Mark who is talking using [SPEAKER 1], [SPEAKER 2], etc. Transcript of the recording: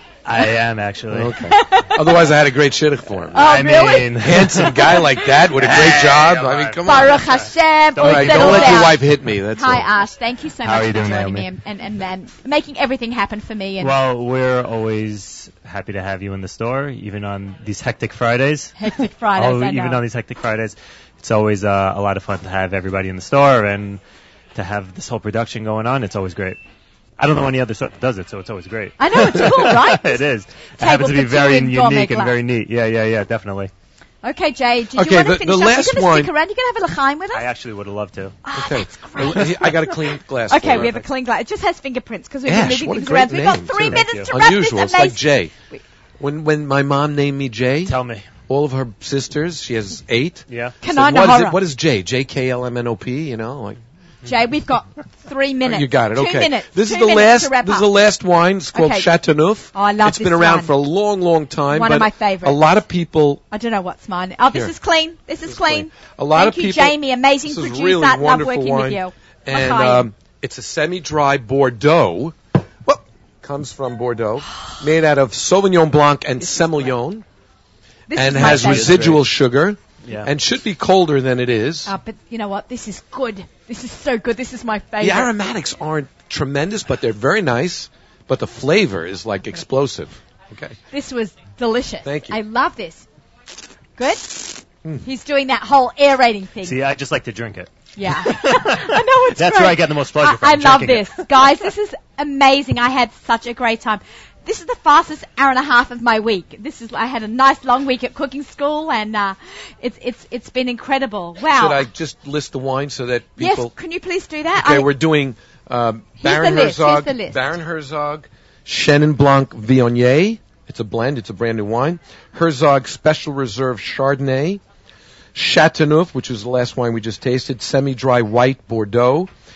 [SPEAKER 1] I am actually.
[SPEAKER 2] Okay. Otherwise, I had a great shit for him.
[SPEAKER 3] Oh,
[SPEAKER 1] I
[SPEAKER 3] really?
[SPEAKER 1] mean,
[SPEAKER 2] Handsome guy like that with a great
[SPEAKER 1] Hey,
[SPEAKER 2] job.
[SPEAKER 1] come
[SPEAKER 2] I mean,
[SPEAKER 1] on.
[SPEAKER 2] come on.
[SPEAKER 3] Baruch Hashem.
[SPEAKER 2] All right,
[SPEAKER 3] settle
[SPEAKER 2] don't let your
[SPEAKER 3] down.
[SPEAKER 2] wife hit me. That's all.
[SPEAKER 3] Hi Ash, thank you so
[SPEAKER 1] How
[SPEAKER 3] much
[SPEAKER 1] are you
[SPEAKER 3] for
[SPEAKER 1] doing,
[SPEAKER 3] joining me
[SPEAKER 1] Naomi?
[SPEAKER 3] and, and, and, and making everything happen for me. And
[SPEAKER 1] well, we're always happy to have you in the store, even on these hectic Fridays.
[SPEAKER 3] hectic Fridays,
[SPEAKER 1] Oh,
[SPEAKER 3] I
[SPEAKER 1] even
[SPEAKER 3] know.
[SPEAKER 1] on these hectic Fridays, it's always uh, a lot of fun to have everybody in the store and to have this whole production going on. It's always great. I don't know any other store that does it, so it's always great.
[SPEAKER 3] I know it's cool, right?
[SPEAKER 1] it is. It happens to be
[SPEAKER 3] for two
[SPEAKER 1] very
[SPEAKER 3] in gourmet
[SPEAKER 1] unique and
[SPEAKER 3] glass.
[SPEAKER 1] very neat. Yeah, yeah, yeah, definitely.
[SPEAKER 3] Okay, Jay, did you
[SPEAKER 2] Okay,
[SPEAKER 3] want to
[SPEAKER 2] the-
[SPEAKER 3] finish
[SPEAKER 2] the
[SPEAKER 3] up? You're
[SPEAKER 2] last
[SPEAKER 3] going to stick
[SPEAKER 2] one-
[SPEAKER 3] around. You're going to have a l'chaim with us. Ah,
[SPEAKER 1] I actually would have loved to.
[SPEAKER 2] Okay. I got a clean glass.
[SPEAKER 3] Okay,
[SPEAKER 2] for
[SPEAKER 3] we have
[SPEAKER 2] her.
[SPEAKER 3] a clean glass. It just has fingerprints because we've
[SPEAKER 2] Ash,
[SPEAKER 3] been moving
[SPEAKER 2] what a
[SPEAKER 3] things
[SPEAKER 2] great
[SPEAKER 3] around. We've got
[SPEAKER 2] name,
[SPEAKER 3] three
[SPEAKER 1] too.
[SPEAKER 3] minutes
[SPEAKER 1] Thank
[SPEAKER 3] to
[SPEAKER 1] you.
[SPEAKER 3] wrap
[SPEAKER 2] Unusual.
[SPEAKER 3] this
[SPEAKER 2] It's like
[SPEAKER 3] amazing.
[SPEAKER 2] Jay. When when my mom named me Jay,
[SPEAKER 1] Tell me.
[SPEAKER 2] all of her sisters, she has eight.
[SPEAKER 1] Yeah.
[SPEAKER 3] Can
[SPEAKER 2] So
[SPEAKER 3] I
[SPEAKER 2] what is
[SPEAKER 3] Nahara?
[SPEAKER 2] it? What is J? J K L M N O P. You know, like
[SPEAKER 3] Jay, we've got three minutes.
[SPEAKER 2] Oh, you got it.
[SPEAKER 3] Two
[SPEAKER 2] okay.
[SPEAKER 3] minutes.
[SPEAKER 2] This
[SPEAKER 3] Two
[SPEAKER 2] is the
[SPEAKER 3] minutes
[SPEAKER 2] last.
[SPEAKER 3] To wrap
[SPEAKER 2] This
[SPEAKER 3] up.
[SPEAKER 2] is the last wine. It's called
[SPEAKER 3] Okay.
[SPEAKER 2] Chateauneuf.
[SPEAKER 3] Oh, I love
[SPEAKER 2] It's
[SPEAKER 3] this
[SPEAKER 2] been around
[SPEAKER 3] wine.
[SPEAKER 2] for a long, long time.
[SPEAKER 3] One of
[SPEAKER 2] but
[SPEAKER 3] my favorites.
[SPEAKER 2] A lot of people
[SPEAKER 3] I don't know what's mine. Oh, this
[SPEAKER 2] Here.
[SPEAKER 3] is clean. This is clean.
[SPEAKER 2] A lot
[SPEAKER 3] Thank
[SPEAKER 2] of people.
[SPEAKER 3] you, Jamie. Amazing
[SPEAKER 2] this
[SPEAKER 3] producer.
[SPEAKER 2] Is really
[SPEAKER 3] Love
[SPEAKER 2] wonderful
[SPEAKER 3] working
[SPEAKER 2] wine.
[SPEAKER 3] with you.
[SPEAKER 2] And
[SPEAKER 3] Mikhail.
[SPEAKER 2] um, it's a semi-dry Bordeaux. Well, comes from Bordeaux, made out of Sauvignon Blanc and Semillon,
[SPEAKER 3] this
[SPEAKER 2] and
[SPEAKER 3] is my
[SPEAKER 2] has
[SPEAKER 3] favorite.
[SPEAKER 2] residual sugar,
[SPEAKER 1] Yeah.
[SPEAKER 2] and should be colder than it is.
[SPEAKER 3] Oh, but you know what? This is good. This is so good. This is my favorite.
[SPEAKER 2] the aromatics aren't tremendous, but they're very nice. But the flavor is like explosive. Okay.
[SPEAKER 3] This was delicious.
[SPEAKER 2] Thank you. Hmm.
[SPEAKER 3] I love this. Good. He's doing that whole aerating thing.
[SPEAKER 1] See, I just like to drink it.
[SPEAKER 3] Yeah. I know it's
[SPEAKER 1] That's
[SPEAKER 3] great.
[SPEAKER 1] where I get the most pleasure from.
[SPEAKER 3] I, I love
[SPEAKER 1] drinking
[SPEAKER 3] this.
[SPEAKER 1] it.
[SPEAKER 3] Guys, this is amazing. I had such a great time. This is the fastest hour and a half of my week. This is I had a nice long week at cooking school and uh, it's it's it's been incredible. Wow.
[SPEAKER 2] Should I just list the wine so that
[SPEAKER 3] yes,
[SPEAKER 2] people?
[SPEAKER 3] can you please do that?
[SPEAKER 2] Okay,
[SPEAKER 3] I-
[SPEAKER 2] we're doing um,
[SPEAKER 3] Here's
[SPEAKER 2] Baron
[SPEAKER 3] the list,
[SPEAKER 2] Herzog.
[SPEAKER 3] here's the list.
[SPEAKER 2] Baron Herzog, Chenin Blanc Viognier. It's a blend. It's a brand new wine. Herzog Special Reserve Chardonnay. Chateauneuf, which was the last wine we just tasted. Semi-dry white Bordeaux.